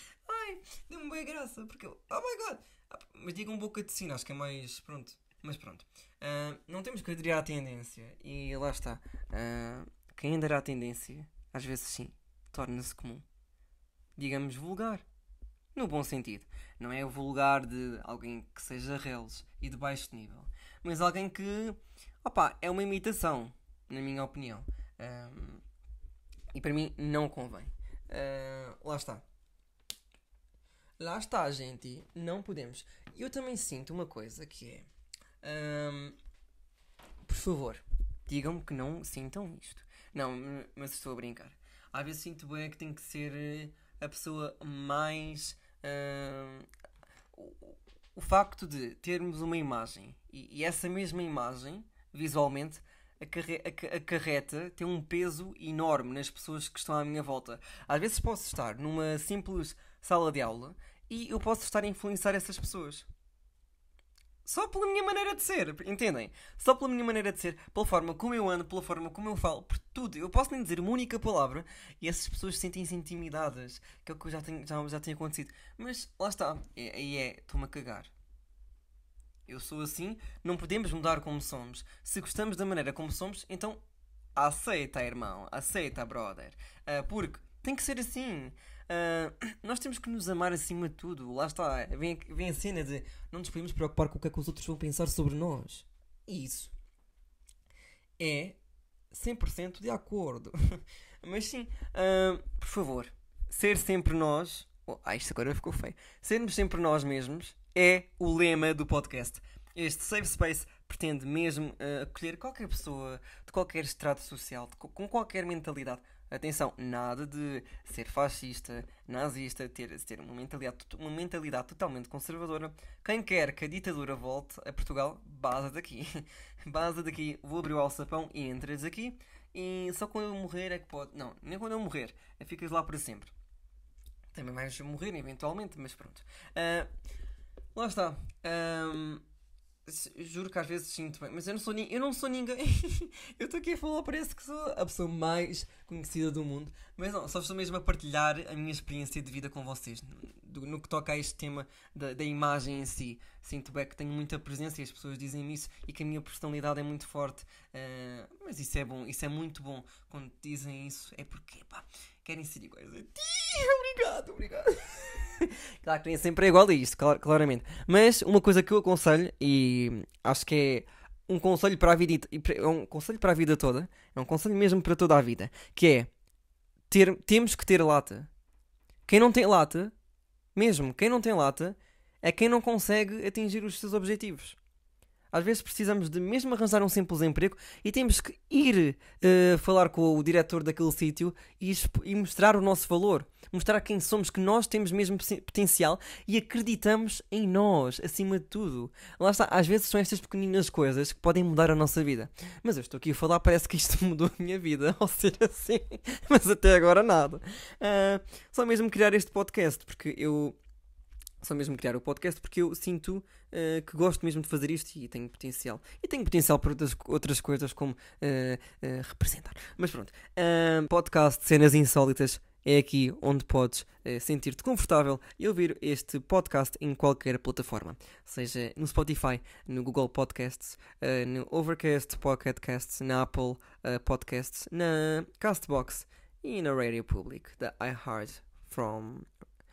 Ai, deu-me bem graça, porque eu, oh my god! Ah, Mas digam boca de sino, acho que é mais. Pronto. Mas pronto. Ah, não temos que aderir à tendência. E lá está. Ah, quem aderir à tendência, às vezes sim, torna-se comum. Digamos vulgar. No bom sentido. Não é vulgar de alguém que seja reles e de baixo nível. Mas alguém que. Opá, é uma imitação, na minha opinião. Ah, e para mim não convém. Ah, lá está. Lá está, gente. Não podemos. Eu também sinto uma coisa que é. ahm, por favor, digam-me que não sintam isto. Não, mas estou a brincar. Às vezes sinto bem que tem que ser eh, a pessoa mais. ahm, o, o facto de termos uma imagem e, e essa mesma imagem, visualmente, acarre- aca- acarreta, tem um peso enorme nas pessoas que estão à minha volta. Às vezes posso estar numa simples sala de aula e eu posso estar a influenciar essas pessoas. Só pela minha maneira de ser, entendem? Só pela minha maneira de ser, pela forma como eu ando, pela forma como eu falo, por tudo. Eu posso nem dizer uma única palavra e essas pessoas sentem-se intimidadas, que é o que já tem, já, já tem acontecido. Mas lá está, é- aí é, estou-me a cagar. Eu sou assim, não podemos mudar como somos. Se gostamos da maneira como somos, então aceita, irmão, aceita, brother. Ah, porque tem que ser assim. Ah, nós temos que nos amar acima de tudo. Lá está, vem, vem a cena de não nos podemos preocupar com o que é que os outros vão pensar sobre nós. Isso é 100% de acordo. Mas sim, ah, por favor, ser sempre nós. Oh, ah, isto agora ficou feio. Sermos sempre nós mesmos é o lema do podcast. Este Safe Space pretende mesmo ah, acolher qualquer pessoa de qualquer estrato social, de co- com qualquer mentalidade. Atenção, nada de ser fascista, nazista, ter, ter uma, mentalidade, uma mentalidade totalmente conservadora. Quem quer que a ditadura volte a Portugal, baza daqui. baza daqui, vou abrir o alçapão e entras aqui. E só quando eu morrer é que pode. Não, nem quando eu morrer, é ficas lá para sempre. Também vais morrer eventualmente, mas pronto. Ah, lá está. S- juro que às vezes sinto bem, mas eu não sou, eu não sou ninguém. eu estou aqui a falar, parece que sou a pessoa mais conhecida do mundo. Mas não, só estou mesmo a partilhar a minha experiência de vida com vocês. Do- no que toca a este tema da, da imagem em si. Sinto bem que tenho muita presença e as pessoas dizem-me isso e que a minha personalidade é muito forte. Ah, mas isso é bom, isso é muito bom. Quando dizem isso é porque pá, querem ser iguais a ti. Obrigado, obrigado. Claro que nem sempre é igual a isto, clar- claramente. Mas uma coisa que eu aconselho, e acho que é um conselho para a vida, é um conselho para a vida toda, é um conselho mesmo para toda a vida, que é ter, temos que ter lata. Quem não tem lata, mesmo quem não tem lata, é quem não consegue atingir os seus objetivos. Às vezes precisamos de mesmo arranjar um simples emprego e temos que ir uh, falar com o diretor daquele sítio e, e, mostrar o nosso valor, mostrar quem somos, que nós temos mesmo potencial e acreditamos em nós, acima de tudo. Lá está, às vezes são estas pequeninas coisas que podem mudar a nossa vida. Mas eu estou aqui a falar, parece que isto mudou a minha vida, ao ser assim, mas até agora nada. Uh, só mesmo criar este podcast, porque eu só mesmo criar o podcast porque eu sinto uh, que gosto mesmo de fazer isto e tenho potencial. E tenho potencial para outras, outras coisas como uh, uh, representar. Mas pronto, podcast Cenas Insólitas é aqui onde podes sentir-te confortável e ouvir este podcast em qualquer plataforma, seja no Spotify, no Google Podcasts, no Overcast, Pocket Casts, na Apple Podcasts, na Castbox e na Radio Public da iHeart from